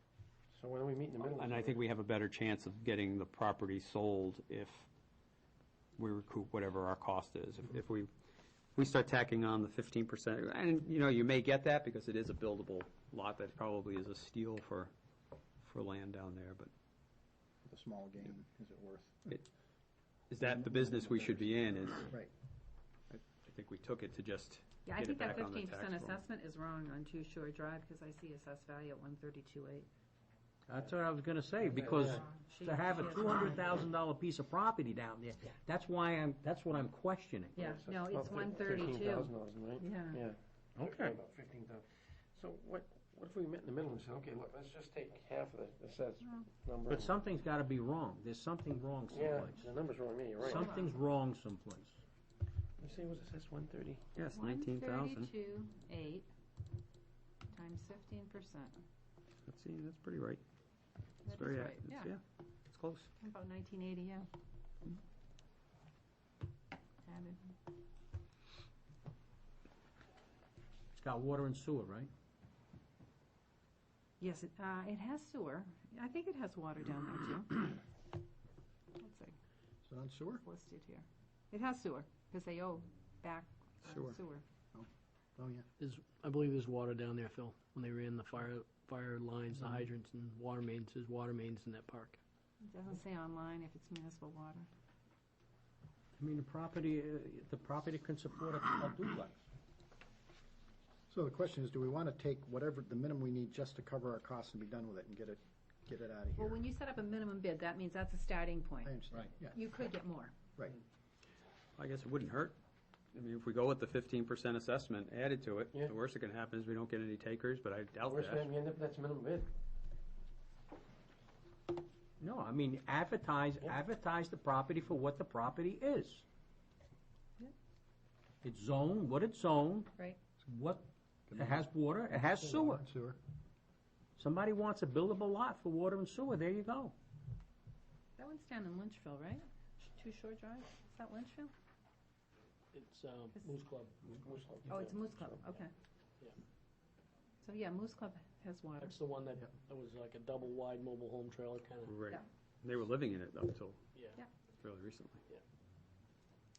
So when do we meet in the middle? And I think we have a better chance of getting the property sold if we recoup whatever our cost is. If- If we, we start tacking on the fifteen percent, and, you know, you may get that because it is a buildable lot that probably is a steal for, for land down there, but the small game, is it worth? is that the business we should be in? Is, Right. I think we took it to just Yeah, I get it think that back on the fifteen tax percent roll. assessment is wrong on Two Shore Drive, because I see assessed value at one thirty-two eight. That's what I was gonna say, because She- to have a she is two hundred thousand dollar piece of property down there, that's why I'm, that's what I'm questioning. Yeah, no, it's one thirty-two. Yeah. Yeah. Okay. About fifteen thousand. So what, what if we met in the middle and said, okay, look, let's just take half of the assessed Mm-hmm. number. But something's gotta be wrong, there's something wrong Yeah, the someplace. number's wrong, yeah, you're right. Something's wrong someplace. You say it was assessed one thirty? Yes, nineteen thousand. Thirty-two eight times fifteen percent. Let's see, that's pretty right. It's That's very, right, ac- it's- yeah, yeah, it's close. about nineteen eighty, yeah. Added. It's got water and sewer, right? Yes, it, uh, it has sewer. I think it has water down there too. Let's see, Is it on sewer? it's listed here. It has sewer, because they owe back uh, Sewer. sewer. Oh, yeah. There's, I believe there's water down there, Phil, when they ran the fire, fire lines, the hydrants and water mains, there's water mains in that park. It doesn't say online if it's municipal water. I mean, the property, uh, the property can support a a duplex. So the question is, do we want to take whatever, the minimum we need just to cover our costs and be done with it and get it, get it out of Well, here? when you set up a minimum bid, that means that's a starting point. I understand, yeah, You could get more. right. I guess it wouldn't hurt. I mean, if we go with the fifteen percent assessment added to it, Yeah. the worst that can happen is we don't get any takers, but I doubt Where's that. that, you end up, that's minimum bid. No, I mean, advertise, advertise the property for what the property is. Yeah. It's zoned, what it's zoned. Right. What, it has water, it Uh, has sewer. Sewer. Somebody wants a buildable lot for water and sewer, there you go. That one's down in Lynchville, right? Two Shore Drive? Is that Lynchville? It's, um, Moose Club. Moose Lake. Oh, it's Moose Club, okay. Yeah. So, yeah, Moose Club has water. That's the one that, that was like a double wide mobile home trailer kind of, Right. Yeah. They were living in it up until yeah. Yeah. fairly recently.